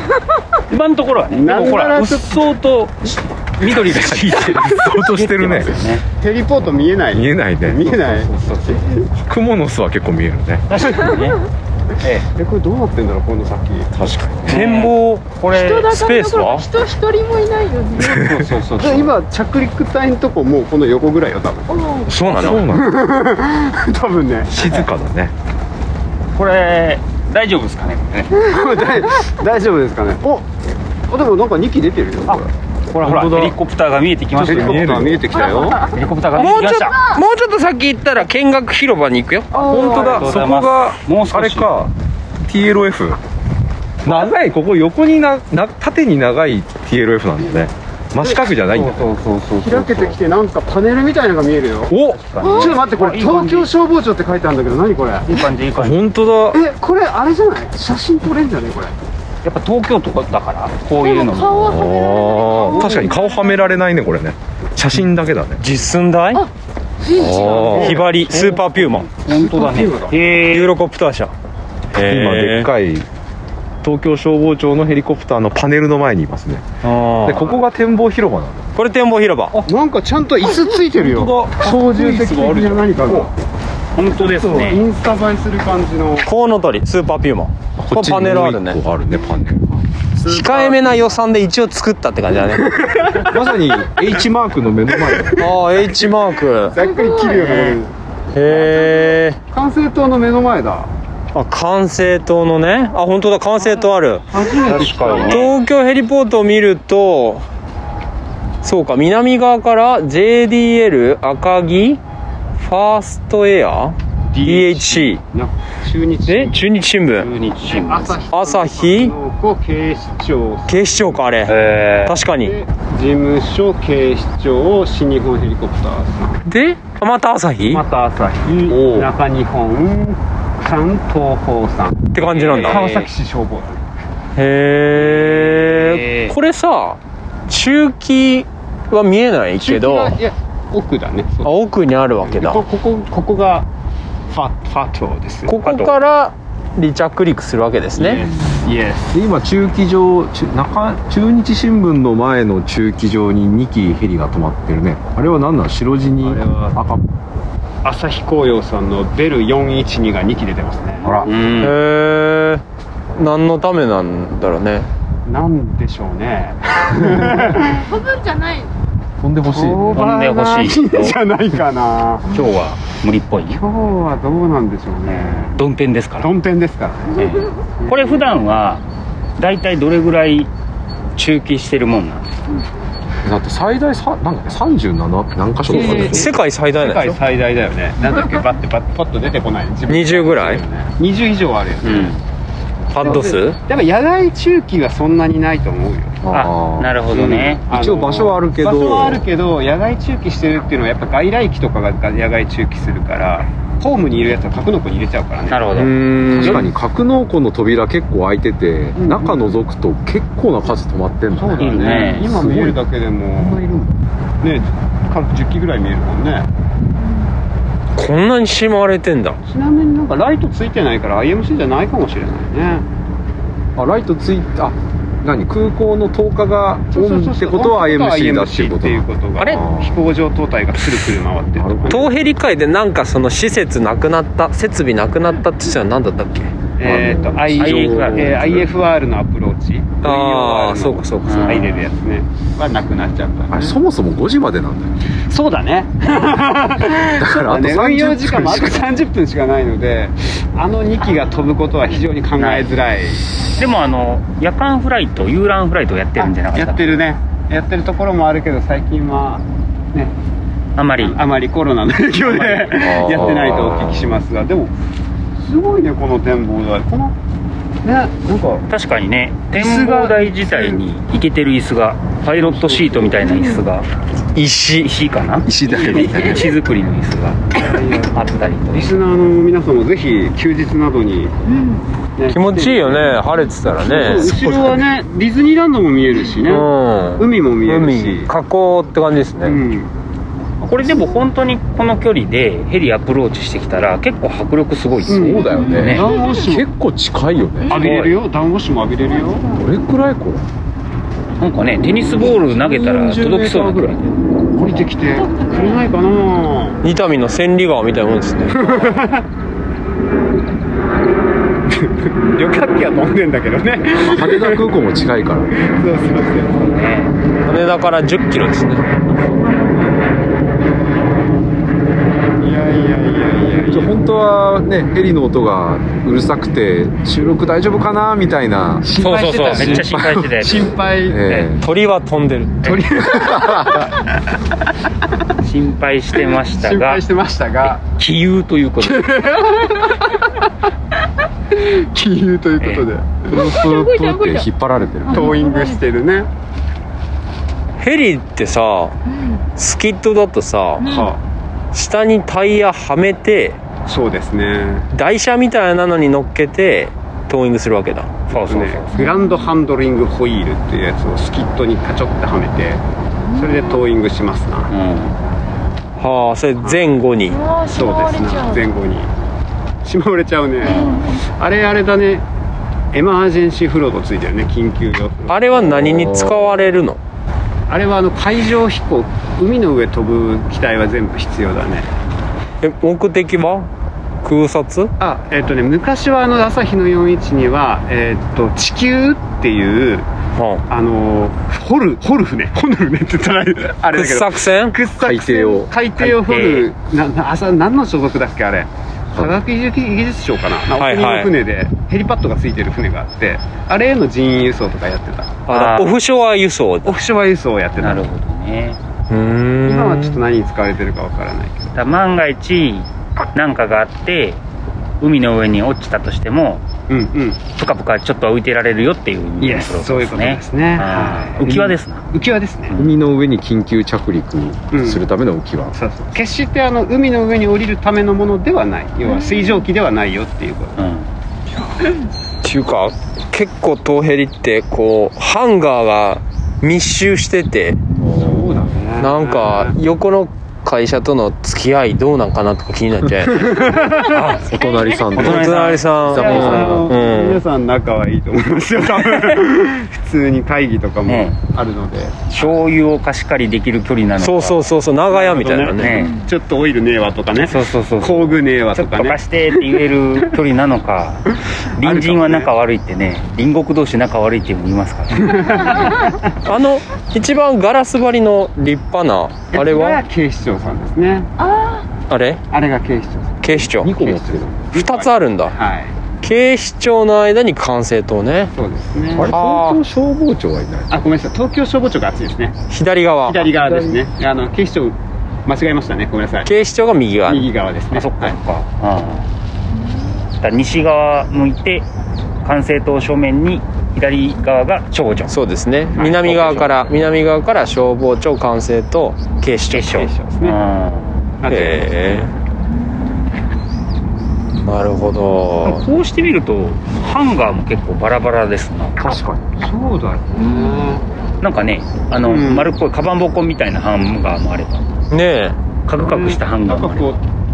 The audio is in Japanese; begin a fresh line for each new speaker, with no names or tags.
え今のところはねでもほら
なんなら
うっそうと緑がついてる
相当してるね
出ますよね
テリポート見えない
見えないね
見えない
クモの巣は結構見えるね
確かにね
えこれどうなってんだろうこの先
確かに
展望これ
人だ
ス
か
ペ
り
ー
ど
ス
ころ
は
か人一人もいないのに、ね、
そうそうそう
で今着陸隊のとこもうこの横ぐらいよ多分
そうな
そうなの
多分ね
静かだね
これ大丈夫ですかねこれね
これ大大丈夫ですかねおあでもなんか2機出てるよこ
ほらほら
本当だ
ヘリコプターが見えてきま
れ
し
ヘ
たよ
リコ
ね
プター見えてきたよ
ヘリコプターが見え
も
て
う
きま
ちょ
し
っ
た
ともうちょっと先行ったら見学広場に行くよ
本当
あ
だ
りが
そ
とう
こ
ござ
が
いますもう少し
あれか TLF 長いここ横になな縦に長い TLF なんだね真四角じゃないんだ
そうそうそうそう
開けてきてなんかパネルみたいなのが見えるよち
お
ょっと待ってこれ東京消防庁って書いてあるんだけど何これ
いい感じいい感じ
本当だ
えこれあれじゃない写真撮れんじゃねこれ
やっぱ東京都だからこういうの
顔ははめ
あー確かに顔はめられないねこれね写真だけだね
実寸大
あ
ヒバリスーパーピューマン
本当だねへ
ユーロコプター社
今でっかい東京消防庁のヘリコプターのパネルの前にいますね
あ
で
ー
ここが展望広場なんだ
これ展望広場
なんかちゃんと椅子ついてるよ操縦席的な何かが
本当です
そうイ
ね
ンスタ映えする感じの
コウノトリスーパーピューマンこれパネルある
こっちにもう一
ね
個あるねパネルが
控えめな予算で一応作ったって感じだね
まさに H マークの目の前だ
ああ H マーク
ざっくり切るようなもの
へえ
管制塔の目の前だ
あ管制塔のねあ本当だ管制塔ある
初めて来た
確かに
東京ヘリポートを見るとそうか南側から JDL 赤城ファーストエア DHC
な中日
で中日新聞
中日新聞
朝日
朝日
子警視庁
警視庁かあれ
え
確かに
で事務所警視庁新日本ヘリコプターさん
であまた朝日
ま
った
朝日
おう
中日本さん東宝さん
て感じなんだ
川崎市消防団
へ
へー
えこれさ中期は見えないけど
中
あ
継がいや奥だねそう
奥にあるわけだ
こここここがファファトです
ここから離着陸するわけですね
イエ
で今駐機場中中中日新聞の前の駐機場に2機ヘリが止まってるねあれは何なの白地に
あれは
赤
朝日紅葉さんのベル412が2機出てますね
あら
へえ何のためなんだろうね
なんでしょうね
飛ぶんじゃない
飛んでほしいね
飛んでほしい
飛んで ほしいんじゃないかな
今日は無理っぽい
今日はどうなんでしょうね
ドンペンですから
ドンペンですからね
これ普段は大体どれぐらい中期してるもんなんですか
だって最大さなんだっけ37何箇所とかあるでし
世界最大
世
なんで
界
し
最大だよねなんだっけバッてパッパッと出てこない自
ょ20ぐらい
20以上あるよね
パッド数
でも野外中期はそんなにないと思うよ
ょ
あな
る
るほどね、
あの
一応場所はあるけど
場所はあるけど野外中期してるっていうのはやっぱ外来機とかが野外中期するからホームにいるやつは格納庫に入れちゃうからね
なるほ
う
ど、
ーん
確かに格納庫の扉結構開いてて、
ん
中覗くと結構な数止まってんだ
そうだ
ね
よ
いるね
ね今見えるだけでもね軽く10機ぐらい見えるもんね
こんなにしまわれてんだ
ちなみになんかライトついてないから IMC じゃないかもしれないね
あライトついあ何空港の10日が
そう
オ
そう
ン
そう
って
そう
ことは
本当
IMC だっていうこ
IMC っ
と
ていう
だ
ことが
あれ
飛行場灯体がくるくる回ってる
なるほ
東ヘリ界でなんかその施設なくなった設備なくなったって言ったのは何だったっけ
えっ、と I- えー IFR のアプローチ
ああ
VOR の
そうかそうかそうか
入れるやつねはなくなっちゃった、ね、
あれそもそも5時までなんだよ
そうだね
だからあと
ね運用時
30
間
分
もあ
し
と
か
30分しかないのであの2機が飛ぶことは非常に考えづらい
でもあの夜間フライト遊覧フライトをやってるんじゃなかった
やってるねやってるところもあるけど最近はね
あんまり
あまりコロナの影響で
ー
やってないとお聞きしますがでもすごいねこの展望台このねなんか
確かにね
椅
展
子が
望台自体に行けてる椅子がパイロットシートみたいな椅子が
石
石かな
石だよね
石造りの椅子があったりと
リスナーの皆さんもぜひ休日などに、ね
気持ちいいよね晴れてたらね
そう後ろはねディズニーランドも見えるしね、
うん
海も見えるし
海河口って感じですね、
うん
これでも本当にこの距離でヘリアプローチしてきたら結構迫力すごいです
うん
ね
そうだよね
ダウンウォッシュ
結構近いよね
浴びれるよダウンウォッシュも浴びれるよ
どれくらいこれ
なんかねテニスボール投げたら届きそうな距離
降りてきてくれないかな
伊丹の千里川みたいなもんですね
旅客機は飛んでんだけどね
羽田空港も近いから
そうそうそう
ね
羽田から1 0キロですね
いやいやいやいやいや
じゃあ本当はねヘリの音がうるさくて収録大丈夫かなみたいな
心
そう
配
そう
し
そ
て
う
た
めっちゃ心配してたやつ
心配
ええ
鳥は飛んでる
心配してました
心
が
配してまし たが
気遊ということで
金融ということで
プルプルプルって引っ張られてる
トーイングしてるね
ヘリってさスキッドだとさ
は
下にタイヤはめて
あそうですね
台車みたいなのに乗っけてトーイングするわけだ
そうそうそう
ねグランドハンドリングホイールっていうやつをスキットにカチョってはめてそれでトーイングします
う
な
はあそれ前後に
ああ、し
そう
まわ
で
れ
す
ちゃ
な
う。
前後にしまわれちゃうねあれあれだねエマージェンシーフロードついてるね緊急用
あれは何に使われるの
あれはあの海上飛行海の上飛ぶ機体は全部必要だね
え目的は空撮
あえっ、とね昔はあの朝日の412は、えっと地球っていう
は
あの掘る掘る船掘る船って言ったらあれだ
あ
けど
掘削船
掘削
海底を
海底を掘るなな朝何の所属だっけあれ科学技術技術省かな、な
はいはい
お国の船でヘリパッドがついてる船があってあれへの人員輸送とかやってた
あだから
あー
オフショア輸送だ
オフショア輸送をやって
ん
た
なるほどね
今
今
はちょっと何に使われてるかわからないけど
だから万が一何かがあって海の上に落ちたとしても
うんうん
ぷかぷかちょっとは浮いてられるよっていう意味
イ
のプ
エ
ロ
ス
セス
そういうことですね
あ
は
ー
い
浮き輪ですな
浮き輪ですね
海の上に緊急着陸するための浮き輪、
そうそう決してあの海の上に降りるためのものではない要は水蒸気ではないよっていうこと
うん
っていうか結構トーヘリってこうハンガーが密集してて
そうだね
なんか横の会社との付き合いどうなんかなとか気になっちゃうあ
お隣さん
お
で
隣さん
お隣さん
あの
うん
皆さん仲はいいと思いますよ多分 普通に会議とかも
ね
あるので、
醤油を貸し借りできる距離なのか
そうそうそうそう長屋みたいなね
ね
ちょっとオイルねえわとかね
そうそうそうそう
工具ねえわ
ちょ
と
っ
か
と
ね
貸してって言える距離なの か隣人は仲悪いってね隣国同士仲悪いって言いますからね
あの一番ガラス張りの立派なあれ
こが
は
警視庁さんですね
あれ
あれが警視庁さん
警視庁
2個持ってる
2つあるんだ
はい
警視庁の間に管制塔ね
そうですね
あれ東京消防庁はいない
あごめんなさい東京消防庁が熱いですね
左側
左側ですねあの警視庁間違えましたねごめんなさい
警視庁が右側
右側ですね
あそっか
はい
そっか、うんだから西側向いて管制塔正面に左側が長女
そうですね南側から南側から消防庁管制塔警視庁
警視庁です
う
ね
ん
なぜ
へえなるほど
こうしてみるとハンガーも結構バラバラですな
確かにそうだよね
なんかねあの、
うん
丸っこいカバンボコみたいなハンガーもあれば
ねえ
カクカクしたハンガーもあ
なん
れ
か
ば
こ